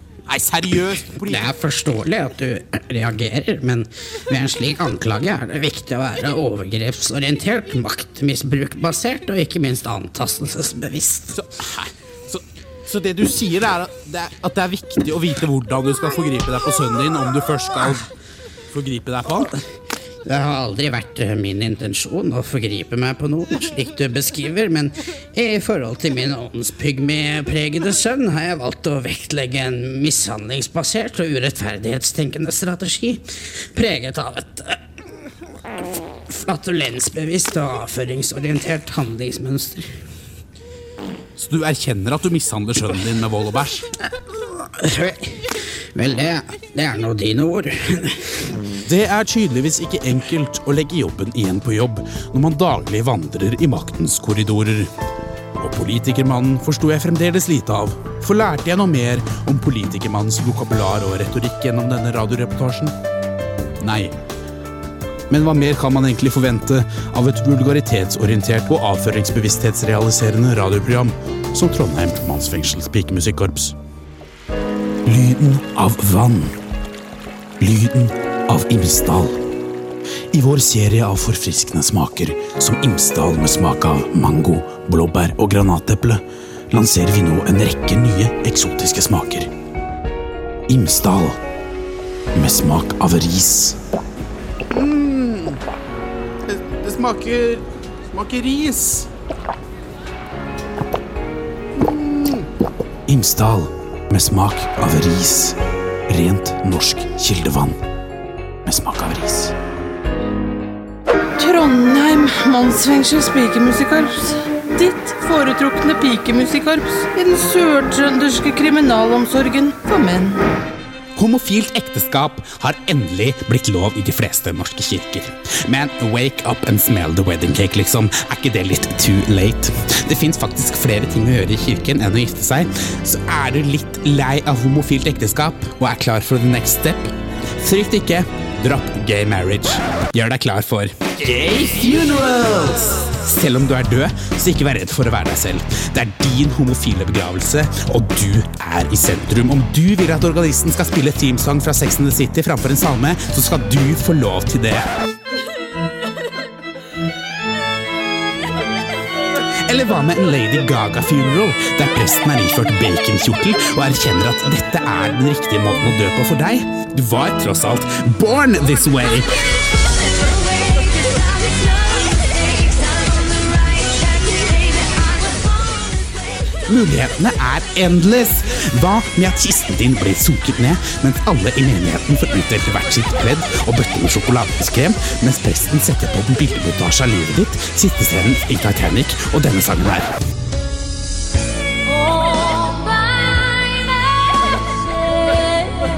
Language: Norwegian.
Nei, seriøst, Det er forståelig at du reagerer, men ved en slik anklage er det viktig å være overgrepsorientert, maktmisbrukbasert og ikke minst antastelsesbevisst. Så? Så, det du sier, er at det, er at det er viktig å vite hvordan du skal forgripe deg på sønnen din, om du først skal forgripe deg på han? Det har aldri vært eh, min intensjon å forgripe meg på noen, slik du beskriver, men i forhold til min åndspygmepregede sønn har jeg valgt å vektlegge en mishandlingsbasert og urettferdighetstenkende strategi, preget av et eh, flatulensbevisst og avføringsorientert handlingsmønster. Så du erkjenner at du mishandler sønnen din med vold og bæsj? Vel, det, det er nå dine ord. Det er tydeligvis ikke enkelt å legge jobben igjen på jobb når man daglig vandrer i maktens korridorer. Og politikermannen forsto jeg fremdeles lite av, for lærte jeg noe mer om politikermannens vokabular og retorikk gjennom denne radioreportasjen? Nei. Men hva mer kan man egentlig forvente av et vulgaritetsorientert og avføringsbevissthetsrealiserende radioprogram som Trondheim mannsfengsels pikemusikkorps? Lyden av vann. Lyden av Imsdal. I vår serie av forfriskende smaker, som Imsdal med smak av mango, blåbær og granateple, lanserer vi nå en rekke nye eksotiske smaker. Imsdal med smak av ris. Smaker smaker ris. Imsdal med smak av ris. Rent norsk kildevann med smak av ris. Trondheim mannsfengsel pikemusikkorps. Ditt foretrukne pikemusikkorps i den sørtrønderske kriminalomsorgen for menn. Homofilt ekteskap har endelig blitt lov i de fleste norske kirker. Men wake up and smell the wedding cake, liksom. Er ikke det litt too late? Det fins faktisk flere ting å gjøre i kirken enn å gifte seg. Så er du litt lei av homofilt ekteskap og er klar for the next step? Frykt ikke. Dropp gay marriage. Gjør deg klar for gay funerals! Selv om du er død, så ikke vær redd for å være deg selv. Det er din homofile begravelse, og du er i sentrum. Om du vil at organisten skal spille teamsang fra Sex and the City framfor en salme, så skal du få lov til det. Eller hva med en Lady Gaga-funeral, der presten er iført baconkjortel og erkjenner at dette er den riktige måten å dø på for deg? Du var tross alt born this way! Mulighetene er endless! Hva med at kisten din blir sunket ned, mens alle i menigheten får utdelt hvert sitt pledd og bøtte med sjokoladekrem, mens presten setter på en bildemontasje av livet ditt, siste scenen i Titanic og denne sangen her.